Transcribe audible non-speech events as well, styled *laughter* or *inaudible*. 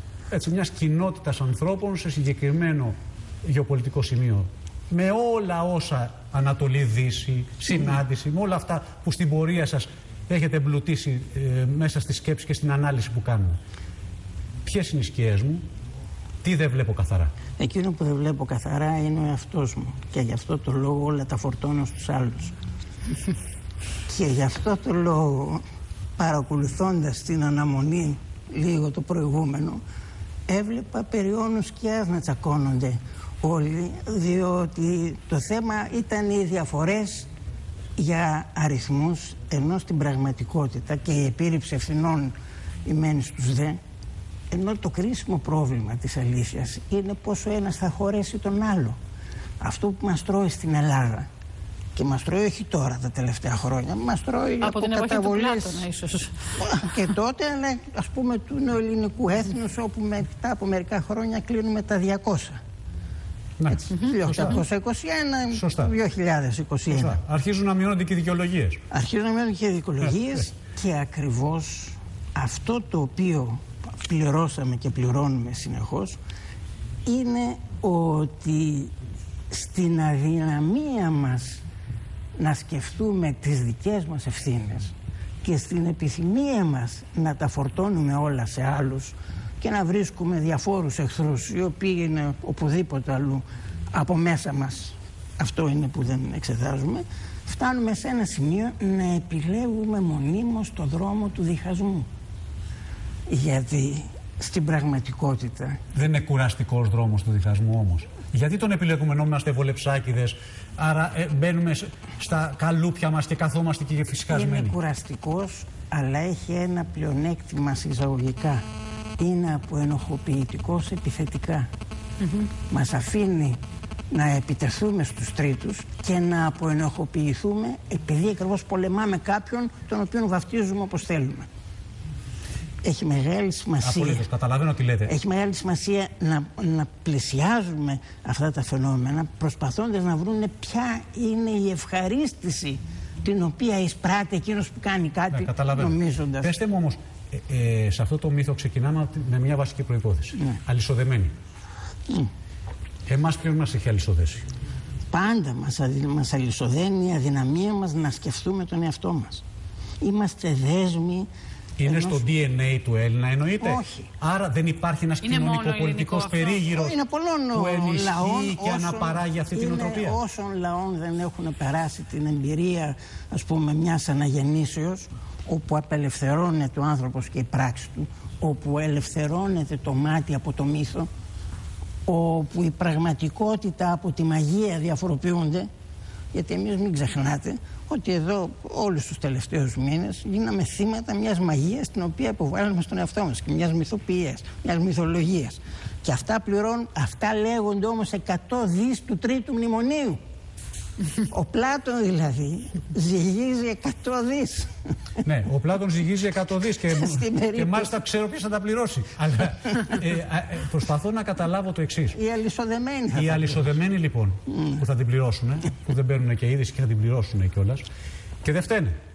Έτσι, μιας κοινότητας ανθρώπων σε συγκεκριμένο γεωπολιτικό σημείο. Με όλα όσα Ανατολή, Δύση, συνάντηση, με όλα αυτά που στην πορεία σας έχετε εμπλουτίσει ε, μέσα στη σκέψη και στην ανάλυση που κάνουμε. Ποιες είναι οι σκιές μου, τι δεν βλέπω καθαρά; Εκείνο που δεν βλέπω καθαρά είναι ο εαυτός μου και γι' αυτό το λόγο όλα τα φορτώνω στους άλλους. *laughs* και γι' αυτό το λόγο παρακολουθώντας την αναμονή λίγο το προηγούμενο έβλεπα περιόνους σκιάς να τσακώνονται όλοι διότι το θέμα ήταν οι διαφορές για αριθμούς ενώ στην πραγματικότητα και η επίρρηψη ευθυνών η μένει στους δε ενώ το κρίσιμο πρόβλημα της αλήθειας είναι πόσο ένας θα χωρέσει τον άλλο. Αυτό που μας τρώει στην Ελλάδα και μας τρώει όχι τώρα τα τελευταία χρόνια, μας τρώει από, Από την εποχή του καταβολές Πλάτωνα ίσως. και τότε αλλά ας πούμε του νεοελληνικού έθνους όπου μετά από μερικά χρόνια κλείνουμε τα 200. Ναι, 1821, Σωστά. 2021. Σωστά. Αρχίζουν να μειώνονται και οι δικαιολογίες. Αρχίζουν να μένουν και δικολογίε και ακριβώς αυτό το οποίο πληρώσαμε και πληρώνουμε συνεχώς είναι ότι στην αδυναμία μας να σκεφτούμε τις δικές μας ευθύνες και στην επιθυμία μας να τα φορτώνουμε όλα σε άλλους και να βρίσκουμε διαφόρους εχθρούς οι οποίοι είναι οπουδήποτε αλλού από μέσα μας αυτό είναι που δεν εξετάζουμε φτάνουμε σε ένα σημείο να επιλέγουμε μονίμως το δρόμο του διχασμού γιατί στην πραγματικότητα Δεν είναι κουραστικός δρόμος του διχασμού όμως. Γιατί τον επιλέγουμε ενώ είμαστε βολεψάκιδες, άρα ε, μπαίνουμε σ- στα καλούπια μας και καθόμαστε και είναι φυσικασμένοι. κουραστικός αλλά έχει ένα πλεονέκτημα εισαγωγικά είναι αποενοχοποιητικός επιθετικά μας αφήνει να επιτεθούμε στους τρίτους και να αποενοχοποιηθούμε επειδή ακριβώς πολεμάμε κάποιον τον οποίο βαφτίζουμε όπως θέλουμε έχει μεγάλη σημασία Απολύτως, καταλαβαίνω τι λέτε. έχει μεγάλη σημασία να, να πλησιάζουμε αυτά τα φαινόμενα προσπαθώντας να βρούμε ποια είναι η ευχαρίστηση την οποία εισπράττει εκείνος που κάνει κάτι Ναι, καταλαβαίνω. νομίζοντας Πεςτε μου όμως, ε, ε, σε αυτό το μύθο ξεκινάμε από τη- με μια βασική προϋπόθεση. Ναι. Αλυσοδεμένη. Εμάς ποιον μας έχει αλυσοδέσει; πάντα μας, αδυ- μας αλυσοδένει η αδυναμία μας να σκεφτούμε τον εαυτό μας είμαστε δέσμοι Είναι ενός- στο DNA του Έλληνα, εννοείται; Όχι. Άρα δεν υπάρχει ένας Είναι μόνο κοινωνικο-πολιτικός ελληνικό αυτό. περίγυρος είναι πολλών που ενισχύει λαών και όσων- αναπαράγει αυτή την είναι οτροπία. Όσων λαών δεν έχουν περάσει την εμπειρία ας πούμε μιας αναγεννήσεως όπου απελευθερώνεται ο άνθρωπος και η πράξη του όπου ελευθερώνεται το μάτι από το μύθο όπου η πραγματικότητα από τη μαγεία διαφοροποιούνται γιατί εμείς μην ξεχνάτε ότι εδώ όλους τους τελευταίους μήνες γίναμε θύματα μιας μαγείας την οποία υποβάλλουμε στον εαυτό μας και μιας μυθοποιίας, μιας μυθολογίας. Και αυτά πληρώνουν, αυτά λέγονται όμως 100 δις του τρίτου μνημονίου. Ο Πλάτων δηλαδή ζυγίζει 100 δις. Ναι, ο Πλάτων ζυγίζει 100 δις και, *laughs* Στην και περίπτωση. μάλιστα ξέρω ποιος θα τα πληρώσει. Αλλά ε, α, ε, προσπαθώ να καταλάβω το εξής. Οι αλυσοδεμένοι θα Οι τα αλυσοδεμένοι λοιπόν που θα την πληρώσουν, που δεν παίρνουν και είδηση και θα την πληρώσουν κιόλας. Και δεν φταίνε,